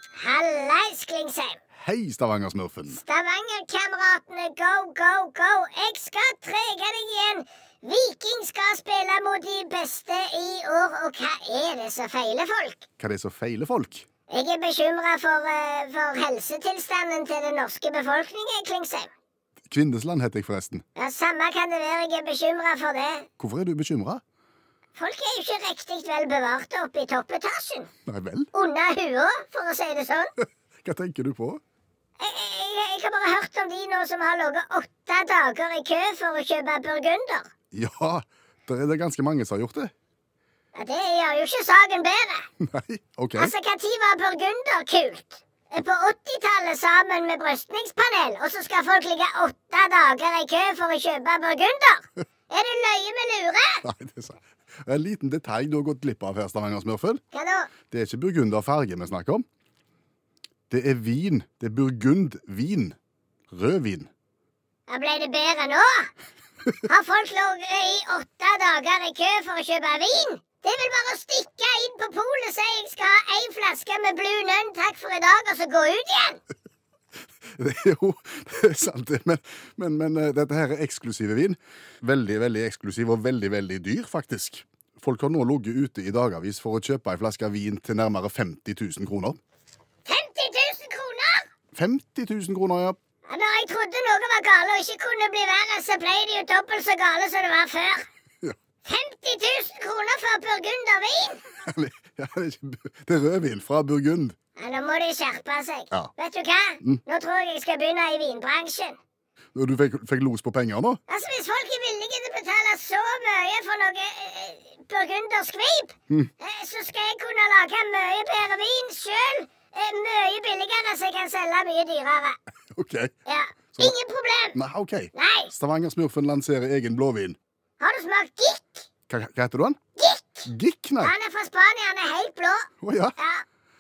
Hallais, Klingsheim. Hei, Stavanger-smurfen. Stavangerkameratene, go, go, go. Jeg skal trege deg igjen. Viking skal spille mot de beste i år, og hva er det som feiler folk? Hva er det som feiler folk? Jeg er bekymra for, eh, for helsetilstanden til den norske befolkningen, Klingsheim. Kvindesland heter jeg forresten. Ja, Samme kan det være, jeg er bekymra for det. Hvorfor er du bekymra? Folk er jo ikke riktig vel bevart oppe i toppetasjen. Nei vel? Under hua, for å si det sånn. Hva tenker du på? Jeg, jeg, jeg jeg har bare hørt om de nå som har ligget åtte dager i kø for å kjøpe burgunder. Ja, der er det ganske mange som har gjort det. Ja, det gjør jo ikke saken bedre. Nei, OK. Altså, Når var burgunder kult? Eh, På 80-tallet sammen med brystningspanel, og så skal folk ligge åtte dager i kø for å kjøpe burgunder? Er det løye vi lurer? Nei, det er sant. En liten detalj du har gått glipp av her, Stavanger-smurfen. Hva da? Det er ikke burgunderfarge vi snakker om. Det er vin. Det er burgundvin. Rødvin. Ja, Ble det bedre nå? Har folk ligget i åtte dager i kø for å kjøpe vin? Det er vel bare å stikke inn på polet og si jeg skal ha ei flaske med Blue Nun, takk for i dag, og så gå ut igjen? Det er jo det er sant, det. Men, men, men eh, dette her er eksklusive vin. Veldig, veldig eksklusiv og veldig, veldig dyr, faktisk. Folk har nå ligget ute i dagavis for å kjøpe ei flaske vin til nærmere 50 000 kroner. 50 000 kroner! 50 000 kroner, ja. Ja, Når jeg trodde noe var gale og ikke kunne bli verre, så ble det jo dobbelt så gale som det var før. Ja. 50 000 kroner for burgundervin! Eller, ja, det, er ikke, bu- det er rødvin fra Burgund. Ja, nå må de skjerpe seg. Ja. Mm. Vet du hva? Nå tror jeg jeg skal begynne i vinbransjen. Og Du fikk, fikk los på penger nå? Altså, Hvis folk er villige til å betale så mye for noe eh, burgundersk vip, Mm. eh, så skal jeg kunne lage mye bedre vin sjøl. Eh, mye billigere, så jeg kan selge mye dyrere. OK. Ja. Så- Ingen problem. Nei, OK. Nei. Stavanger-smurfen lanserer egen blåvin. Har du smakt gikk? Hva, hva heter du han? Gikk! Gikk, nei? Han er fra Spania, han er helt blå. Å ja. Ja.